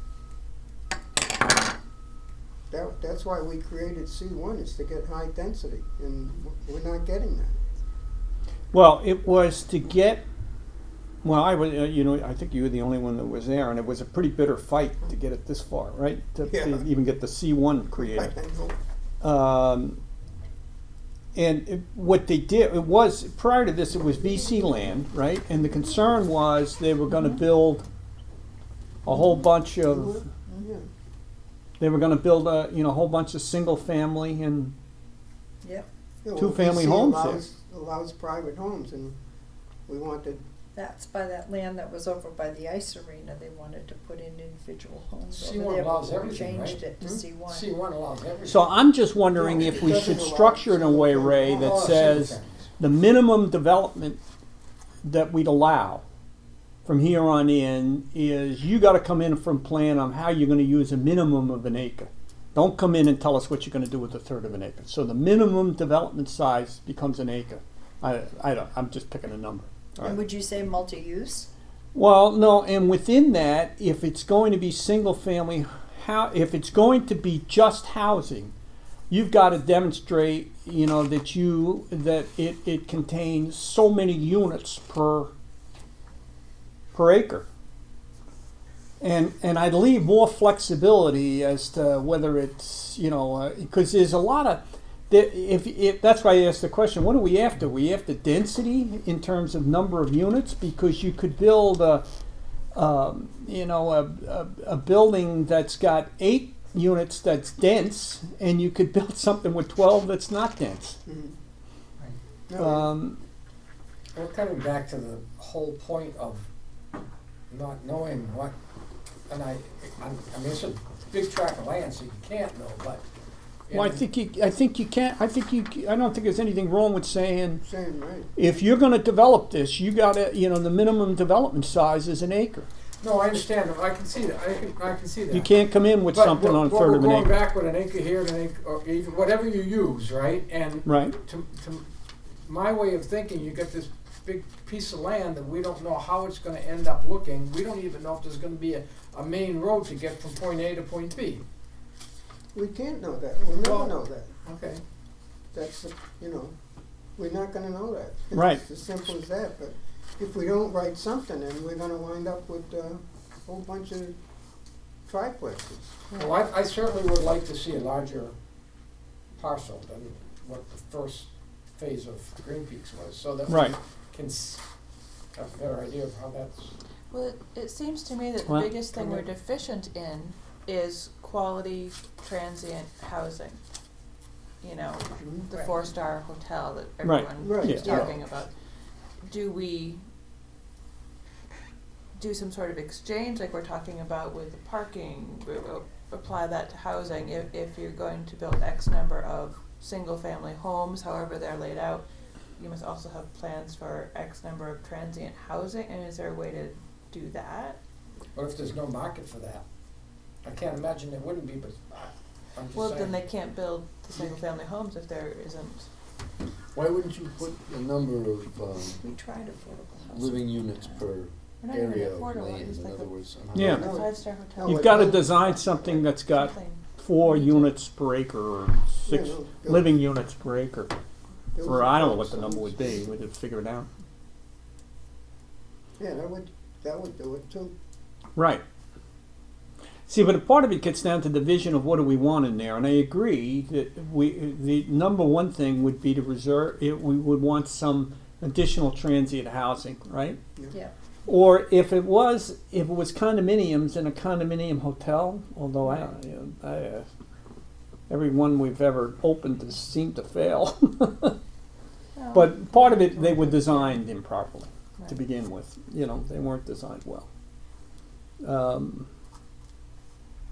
that, that's why we created C one, is to get high density, and w- we're not getting that. Well, it was to get, well, I was, uh, you know, I think you were the only one that was there, and it was a pretty bitter fight to get it this far, right? To, to Yeah. even get the C1 created. I know. Um, and it, what they did, it was, prior to this, it was VC land, right? And the concern was they were going to build a whole bunch of, Yeah, they were going to build a, you know, a whole bunch of single family and Yep, Yeah, well, Two-family VC homes there. Allows, allows private homes, and we wanted, that's by that land that was over by the ice arena, they wanted to put in individual homes C1 over there. allows but we everything, right? Changed it to Hmm? C one. C one allows everything. So I'm just wondering if we should structure in a way, Ray, that says the minimum development that we'd allow from here on in is you gotta come in from plan on how you're gonna use a minimum of an acre. Don't come in and tell us what you're gonna do with a third of an acre. So the minimum development size becomes an acre. I, I don't, I'm just picking a number. And would you say multi-use? Well, no, and within that, if it's going to be single family, how if it's going to be just housing, you've got to demonstrate, you know, that you that it, it contains so many units per per acre. And and I'd leave more flexibility as to whether it's you know because there's a lot of there- if, if that's why I asked the question, what are we after? We after density in terms of number of units because you could build a um, you know a, a, a building that's got eight units that's dense and you could build something with 12 that's not dense mm, no, um, We're coming back to the whole point of not knowing what, and I, I'm- I mean, it's a big tract of land, so you can't know, but. well i in- think you i think you can't i think you i don't think there's anything wrong with saying same, right, if you're going to develop this you got to you know the minimum development size is an acre No, I understand, I can see that, I can, I can see that. you can't come in with But something what- on a what third of an we're acre going back with an acre here, and an acre, or even, whatever you use, right, and right to, to my way of thinking, you got this big piece of land that we don't know how it's gonna end up looking. We don't even know if there's gonna be a, a main road to get from point A to point B. we can't know that, we'll Well- never know that, Okay. that's, the- you know, we're not gonna know that. It's Right. As simple as that, but if we don't write something, then we're gonna wind up with, uh, a whole bunch of triplexes. Well, I, I certainly would like to see a larger parcel than what the first phase of Green Peaks was, so that Right. we can s- have a better idea of how that's. Well, it, it seems to me that the Well- biggest thing we're deficient in is quality transient housing. You know, Mhm. the Right. four star hotel that Right. everyone Right, keeps yeah. talking about. Do we do some sort of exchange like we're talking about with the parking? We will apply that to housing if, if you're going to build X number of single family homes, however they're laid out. You must also have plans for X number of transient housing. And is there a way to do that? What if there's no market for that? I can't imagine there wouldn't be, but I, I'm just saying. Well, then they can't build the single family homes if there isn't. Why wouldn't you put a number of um, We tried affordable housing. living units per We're not even area of affordable, land, it's in like other a words? I'm Yeah. not- a No, five star No, Oh, hotel. you've got to design something that's got Something. four units per acre or six Yeah, no, build- living units per acre. build For some I don't know what the homes. number would be. We'd have to figure it out. Yeah, that would, that would do it too. Right. See, but a part of it gets down to the vision of what do we want in there, and I agree that we the number one thing would be to reserve. It, we would want some additional transient housing, right? Yeah, Or if it was if it was condominiums in a condominium hotel, although I, don't- you know, I uh, every one we've ever opened has seemed to fail. Oh. No. But part of it, they were designed improperly to Right. begin with. You know, they weren't designed well. Um,